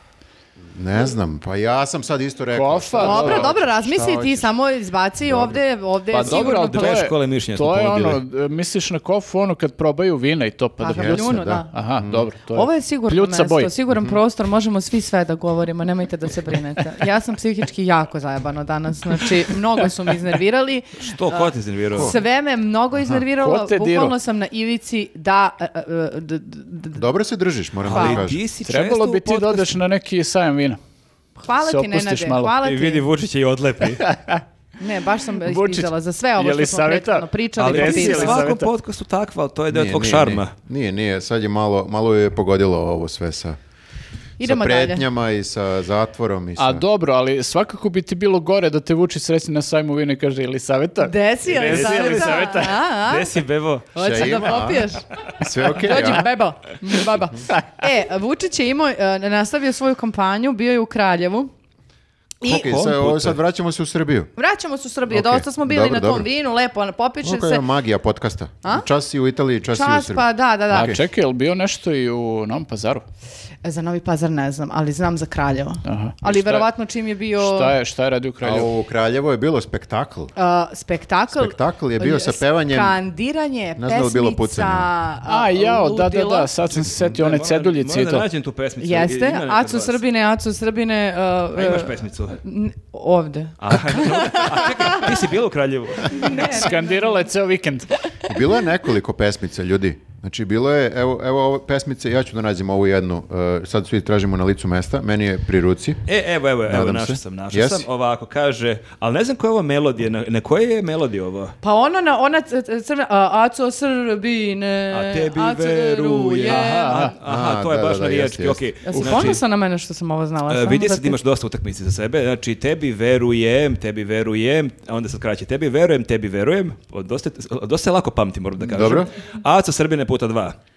Ne znam, pa ja sam sad isto rekao. Kofa, šta- da. Dobro, dobro, razmisli Šta ti, hoćeš? samo izbaci ovdje, ovdje Pa je dobro, sigurno ali to dve je, škole mišljenja smo to je ono, pobedili. e, misliš na kofu ono kad probaju vina i to pa da Pa, pljuca. Kapljunu, da. da. Aha, dobro, to je. Ovo je sigurno Pljuca mesto, boj. Mhm. siguran prostor, možemo svi sve da govorimo, nemojte da se brinete. Ja sam psihički jako zajebano danas, znači mnogo su me iznervirali, Što, ko te iznervirao? sve me mnogo Ko iznerviralo, te dirao? bukvalno sam na ivici da... e, e, e, d- d- d- Dobro se držiš, moram da ti Ali kažem. ti si Trebalo često u bi ti da podcastu- odeš na neki sajam vina. Hvala Se ti, opustiš Nenade, malo. hvala I E, vidi ti. Vučića i odlepi. Ne, baš sam Vučić, izdizala za sve ovo je li što smo saveta? prethodno pričali. Ali Jesi ti si u li popisali. svakom savjeta? podcastu takva, ali to je deo Nije, tvog nije, šarma. Nije, nije, nije, sad je malo, malo je pogodilo ovo sve sa, Idemo sa dalje. pretnjama i sa zatvorom i sa... A dobro, ali svakako bi ti bilo gore da te vuči srećni na sajmu vina i kaže ili saveta? Desi je li Desi je li saveta? saveta? A, a? Gde si, bebo? Hoćeš ima, da a? popiješ? Sve okej, Dođi, a? beba. Baba. E, Vučić je imao, e, nastavio svoju kampanju, bio je u Kraljevu. I Okej, Kom sad, ovo, puta? sad vraćamo se u Srbiju. vraćamo se u Srbiju, Okej, dosta smo bili dobro, na tom dobro. vinu, lepo, ono, popiše Kako je se. magija podcasta? A? Čas si u Italiji, čas, si u Čas, Srbiji. pa da, da, da. A čekaj, je li bio nešto i u Novom pazaru? E, Za Novi Pazar ne znam, ali znam za Kraljevo. Aha. Šta Ali je- verovatno čim je bio Šta je, šta je radio u A Kraljevu? u Kraljevo je bilo spektakl. a, spektakl. Spektakl je bio sa pevanjem- Kandiranje, Ne znam da li je bilo pesmica. pucanja. A, jao, da, da, ludila. da, sad sam se setio one Moram- ceduljice i Moram da to. nađem tu pesmicu. Ima Jeste, neka Acu vas. Srbine, Acu Srbine. a, A imaš e, pesmicu? n- Ovde. Aha, a čekaj, ti si bila u Kraljevu. Skandirala je ceo vikend. Bilo je nekoliko pesmica, ljudi. Znači, bilo je, evo, evo ove pesmice, ja ću da nađem ovu jednu, e, sad svi tražimo na licu mesta, meni je pri ruci. E, evo, evo, evo, Nadam se. našao sam, našao Jesi? sam. Ovako, kaže, ali ne znam koja je ovo melodija, na, na koje je melodija ovo? Pa ona, na, ona c- c- crna, a, Aco Srbine, A tebi Aco veruje. verujem. Aha, aha, aha, A, to je da, baš da, na da, riječ. jeste, jeste. okej. Ja sam Znači, ponosna na mene što sam ovo znala. e, samo vidi da se da ti- imaš dosta utakmice za sebe, znači tebi verujem, tebi verujem, a onda sad kraće, tebi verujem, tebi verujem, O, dosta, dosta lako pamtim, moram da kažem. Dobro. Aco Srbine puta dva.